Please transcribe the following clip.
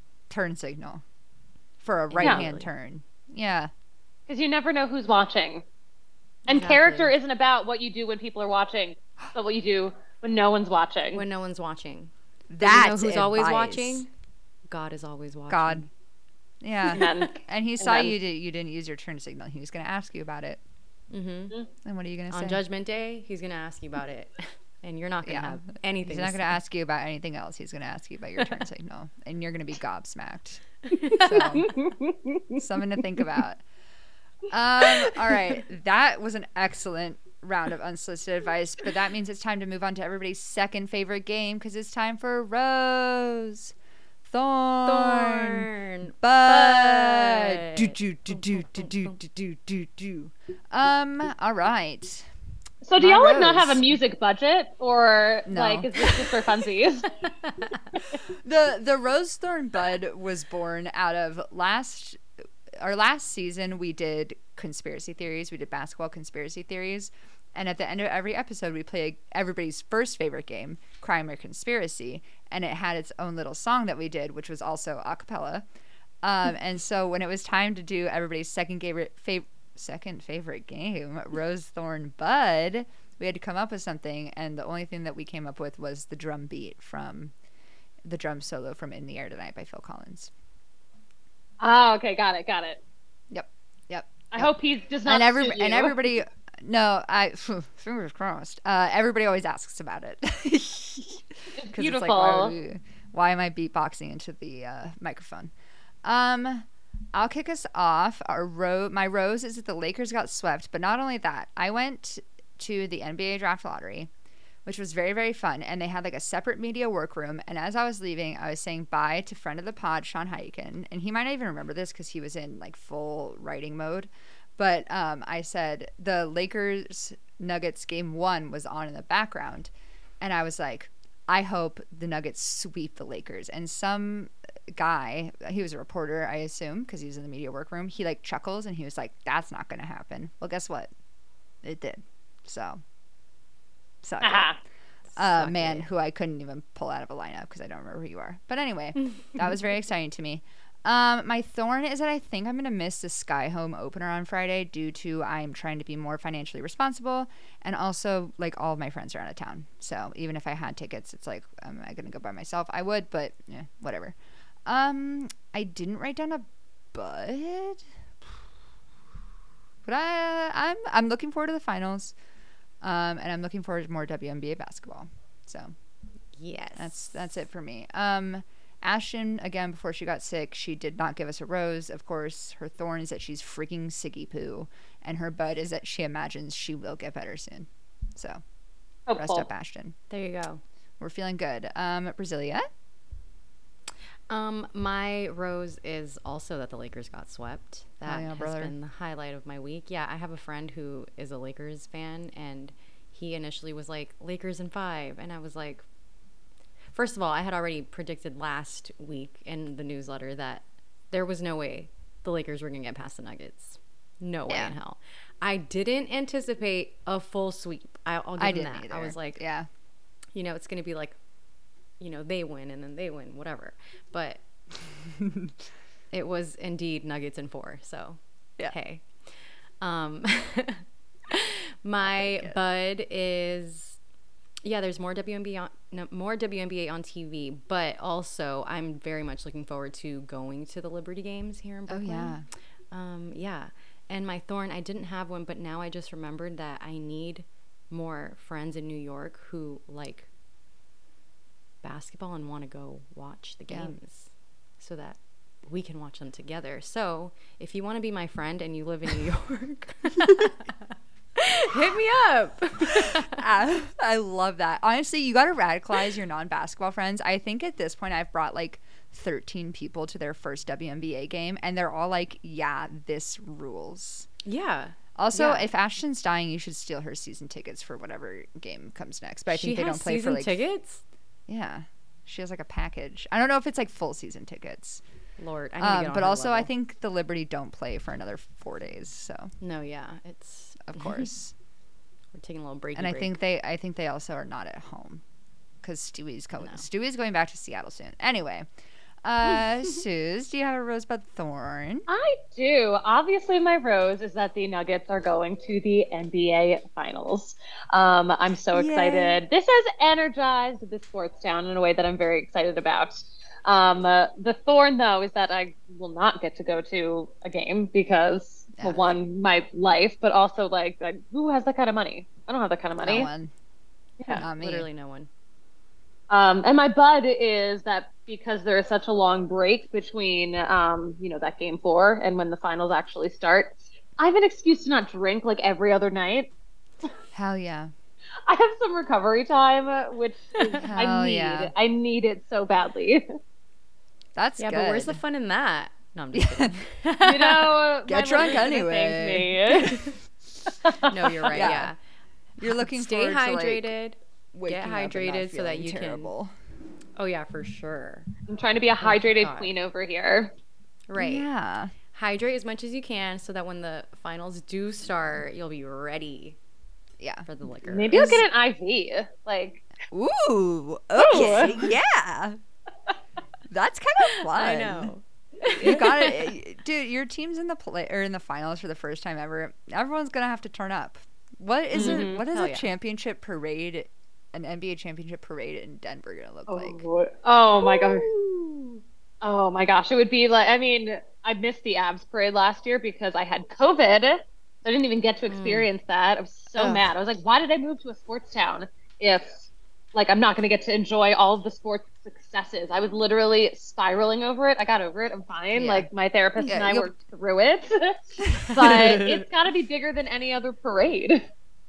Turn signal for a right hand Exactly. turn. Yeah. Because you never know who's watching. And Exactly. character isn't about what you do when people are watching, but what you do when no one's watching. When no one's watching. But That's you know who's always watching? God is always watching. God. Yeah. Amen. And he saw Amen. you did you didn't use your turn signal. He was going to ask you about it. Mm-hmm. And what are you going to say? On Judgment Day, he's gonna ask you about it, and you're not gonna Yeah. have anything. He's not going to ask you about anything else. He's going to ask you about your turn signal, and you're going to be gobsmacked. So, something to think about. Um, all right, that was an excellent round of unsolicited advice, but that means it's time to move on to everybody's second favorite game because it's time for Rose, Thorn, Thorn. Bud. Bud. Do do do do do do do do do do. Um. All right. So do y'all like not have a music budget, or No. like is this just for funsies? the the rose thorn bud was born out of last our last season we did conspiracy theories. We did basketball conspiracy theories. And at the end of every episode we play everybody's first favorite game crime or conspiracy. And it had its own little song that we did which was also a cappella. Um, and so when it was time to do everybody's second favorite fav- second favorite game rose thorn bud we had to come up with something and the only thing that we came up with was the drum beat from the drum solo from In the Air Tonight by Phil Collins. oh, okay, got it, got it. Yep. Yep. I Yep. hope he does not. And every and everybody no, I fingers crossed. Uh, everybody always asks about it. beautiful. why, would we- why am I beatboxing into the uh, microphone? Um, I'll kick us off. Our ro- my rose is that the Lakers got swept, but not only that, I went to the NBA draft lottery, which was very very fun, and they had like a separate media workroom. And as I was leaving, I was saying bye to friend of the pod, Sean Highkin, and he might not even remember this because he was in like full writing mode. But um, I said the Lakers Nuggets game one was on in the background, and I was like, I hope the Nuggets sweep the Lakers. And some guy, he was a reporter, I assume, because he was in the media workroom. He like chuckles and he was like, "That's not going to happen." Well, guess what? It did. So, suck. Uh, Suck man, it. who I couldn't even pull out of a lineup because I don't remember who you are. But anyway, that was very exciting to me. Um, my thorn is that I think I'm gonna miss the Sky Home opener on Friday due to I'm trying to be more financially responsible, and also like all of my friends are out of town. So even if I had tickets, it's like, am I gonna go by myself? I would, but yeah, whatever. Um, I didn't write down a bud, but I I'm I'm looking forward to the finals, um, and I'm looking forward to more WNBA basketball. So Yes. that's that's it for me. Um, Ashton again before she got sick, she did not give us a rose. Of course, her thorn is that she's freaking siggy poo, and her bud is that she imagines she will get better soon. So rest up, Ashton. There you go. We're feeling good. Um, Brasilia. Um, my rose is also that the Lakers got swept. That yeah, has brother. been the highlight of my week. Yeah, I have a friend who is a Lakers fan, and he initially was like Lakers in five, and I was like, first of all, I had already predicted last week in the newsletter that there was no way the Lakers were gonna get past the Nuggets. No way Yeah. in hell. I didn't anticipate a full sweep. I, I'll give I them that. either. I was like, yeah, you know, it's going to be like, you know, they win and then they win, whatever. But it was indeed Nuggets in four. So, Yeah. hey. Um, my bud is, yeah, there's more WNBA on, no, more WNBA on TV, but also I'm very much looking forward to going to the Liberty Games here in Brooklyn. Oh yeah. Um, yeah. And my thorn, I didn't have one, but now I just remembered that I need more friends in New York who like basketball and want to go watch the Yeah. games so that we can watch them together. So if you want to be my friend and you live in New York, hit me up. I, I love that. Honestly, you got to radicalize your non basketball friends. I think at this point, I've brought like 13 people to their first WNBA game, and they're all like, yeah, this rules. yeah. Also, Yeah. if Ashton's dying, you should steal her season tickets for whatever game comes next. But I she think they don't play for like tickets. Yeah. She has like a package. I don't know if it's like full season tickets. Lord, I need to get Um, on but her also, I level. think the Liberty don't play for another four days. So no, yeah, it's of course, we're taking a little break. and I think they, I think they also are not at home because Stewie's coming. Stewie's going back to Seattle soon. Anyway, uh, Suze, do you have a rosebud thorn? I do. Obviously, my rose is that the Nuggets are going to the NBA Finals. Um, I'm so Yay. excited. This has energized the sports town in a way that I'm very excited about. Um, uh, the thorn, though, is that I will not get to go to a game because, Yeah. well, one, my life, but also like, like, who has that kind of money? I don't have that kind of money. No one. Yeah. Not me. literally no one. Um, and my bud is that because there is such a long break between, um, you know, that game four and when the finals actually start, I have an excuse to not drink like every other night. Hell yeah. I have some recovery time, which is, I need. yeah. I need it so badly. That's Yeah, good. but where's the fun in that? No, I'm just kidding. you know, Get drunk anyway. thank me. no, you're right. Yeah. Yeah. You're looking Stay forward to, like, hydrated. up and not hydrated so that feeling you can- Oh yeah, for sure. I'm trying to be a hydrated God. queen over here. Right. Yeah. Hydrate as much as you can so that when the finals do start, you'll be ready Yeah. for the liquor. Maybe I'll get an IV. Like, Ooh. Okay. yeah. That's kind of fun. I know. You got it, dude. Your team's in the play or in the finals for the first time ever. Everyone's gonna have to turn up. What is it? Mhm. What is Hell a yeah. championship parade, an NBA championship parade in Denver gonna look oh, like? oh, oh my god. Oh my gosh, it would be like I mean, I missed the Avs parade last year because I had COVID. I didn't even get to hmm. experience that. I was so Ugh. mad. I was like, why did I move to a sports town if like I'm not going to get to enjoy all of the sports successes? I was literally spiraling over it. I got over it. I'm fine. Yeah. Like my therapist Yeah, and I you'll- worked through it. but it's got to be bigger than any other parade.